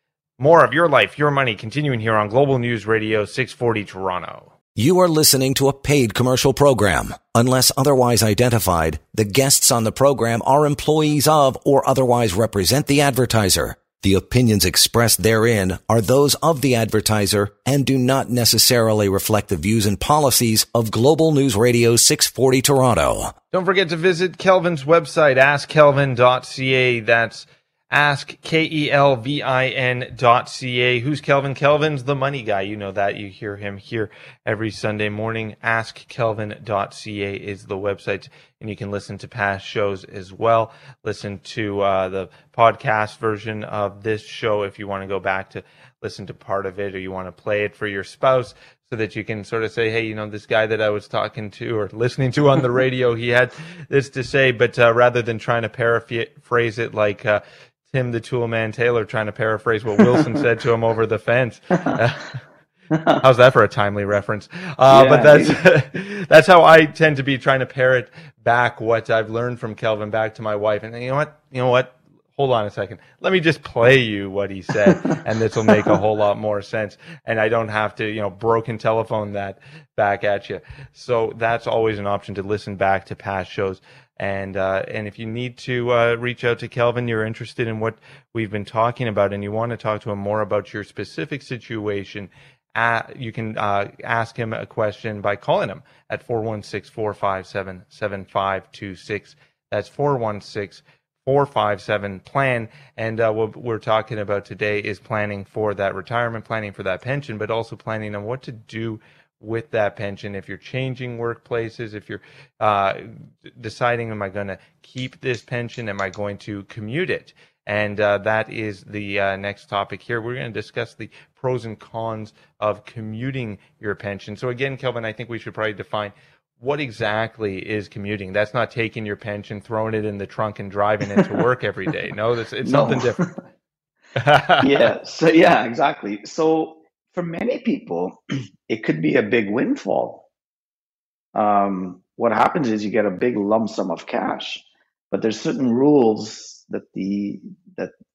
More of your life, your money, continuing here on Global News Radio 640 Toronto. You are listening to a paid commercial program. Unless otherwise identified, the guests on the program are employees of or otherwise represent the advertiser. The opinions expressed therein are those of the advertiser and do not necessarily reflect the views and policies of Global News Radio 640 Toronto. Don't forget to visit Kelvin's website, askkelvin.ca. That's ask K-E-L-V-I-N dot C-A. Who's Kelvin? Kelvin's the money guy. You know that. You hear him here every Sunday morning. AskKelvin.ca is the website and you can listen to past shows as well. Listen to uh, the podcast version of this show if you want to go back to listen to part of it or you want to play it for your spouse so that you can sort of say, hey, you know, this guy that I was talking to or listening to on the radio, he had this to say, but uh, rather than trying to paraphrase it like, uh, Tim the Tool Man Taylor trying to paraphrase what Wilson said to him over the fence. how's that for a timely reference? Uh, yeah, but that's that's how I tend to be trying to parrot back what I've learned from Kelvin back to my wife. And you know what? You know what? Hold on a second. Let me just play you what he said, and this will make a whole lot more sense. And I don't have to, you know, broken telephone that back at you. So that's always an option to listen back to past shows. And uh, and if you need to uh, reach out to Kelvin, you're interested in what we've been talking about, and you want to talk to him more about your specific situation, uh, you can uh, ask him a question by calling him at 416 457 7526. That's 416 457 plan. And uh, what we're talking about today is planning for that retirement, planning for that pension, but also planning on what to do with that pension if you're changing workplaces if you're uh, deciding am i going to keep this pension am i going to commute it And uh, that is the uh, next topic here. We're going to discuss the pros and cons of commuting your pension. So, again, Kelvin, I think we should probably define what exactly is commuting. That's not taking your pension, throwing it in the trunk, and driving it to work every day. No, that's, it's no. something different. yeah. So, yeah, exactly. So, for many people, it could be a big windfall. Um, what happens is you get a big lump sum of cash, but there's certain rules that the that